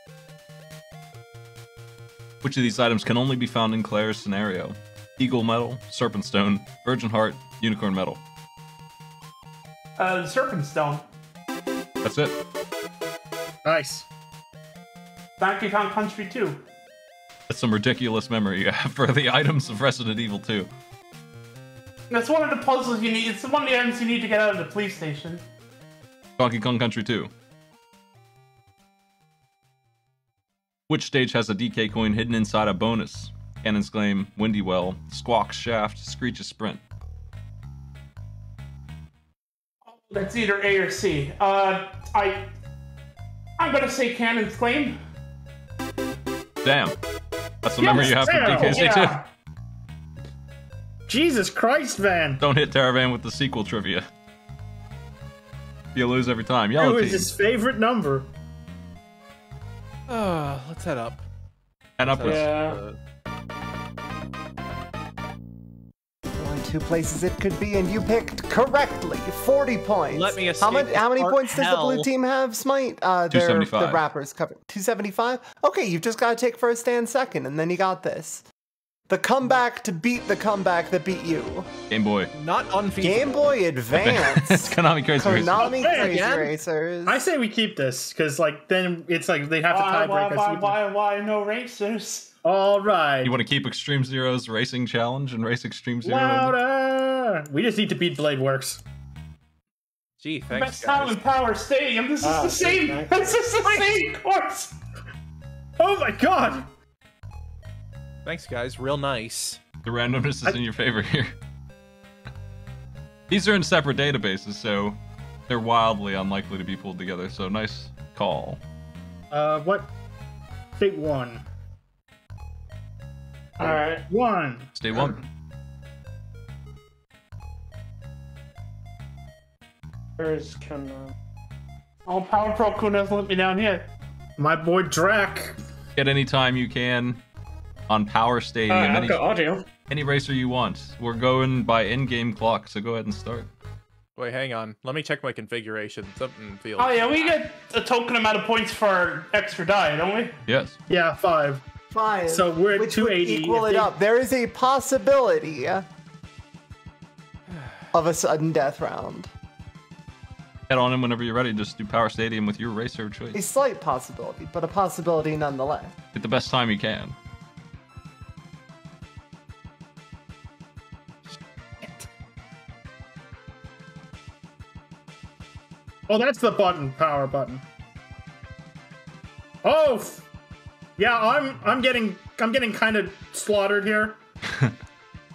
Which of these items can only be found in Claire's scenario? Eagle Metal, Serpent Stone, Virgin Heart, Unicorn Metal. Uh, Serpent Stone. That's it. Nice. Donkey Kong Country 2. That's some ridiculous memory you have for the items of Resident Evil 2. That's one of the puzzles you need. It's one of the items you need to get out of the police station. Donkey Kong Country 2. Which stage has a DK coin hidden inside a bonus? Cannon's Claim, Windy Well, Squawk's Shaft, Screech's Sprint. That's either A or C. Uh, I. I'm gonna say Cannon's Claim. Damn. That's the memory you have from damn, DKC yeah. 2. Jesus Christ, Van. Don't hit TerrorVan with the sequel trivia. You lose every time. Yellow Who is team. his favorite number? Uh, let's head up. And upwards. Yeah. Only two places it could be, and you picked correctly. 40 points. Let me How, much, how many dark points does the blue team have, Smight? Uh, they're- 275. The rappers covered. 275? Okay, you've just got to take first and second, and then you got this. The comeback to beat the comeback that beat you. Game Boy. Not unfeasible. Game Boy Advance. it's Konami Krazy Racer. Konami Crazy again? Racers. I say we keep this because, like, then it's like they'd have to tie why, break why, us. why, why no racers? All right. You want to keep Extreme Zero's racing challenge and race Extreme Zero? Louder. We just need to beat Bladeworks. Gee, thanks, Best time guys. in Power Stadium. This is Ah, the same. thank This is the same course. Oh my God! Thanks, guys. Real nice. The randomness is in your favor here. These are in separate databases, so they're wildly unlikely to be pulled together. So nice call. Uh, what? State one. All right. One. Stay one. Where's can? Uh... Oh, Power Pro Kun hasn't let me down here. My boy Drac. Get any time you can on Power Stadium. Uh, I've any, got audio. any racer you want. We're going by in-game clock, so go ahead and start. Wait, hang on. Let me check my configuration. Something feels. Oh yeah, we get a token amount of points for extra die, don't we? Yes. Yeah, five. Five. So we're at which would 280. equal If it up. There is a possibility of a sudden death round. Head on in whenever you're ready. Just do Power Stadium with your racer of A slight possibility, but a possibility nonetheless. Get the best time you can. Oh, that's the button. Power button. Oh. Yeah, I'm. I'm getting. I'm getting kind of slaughtered here.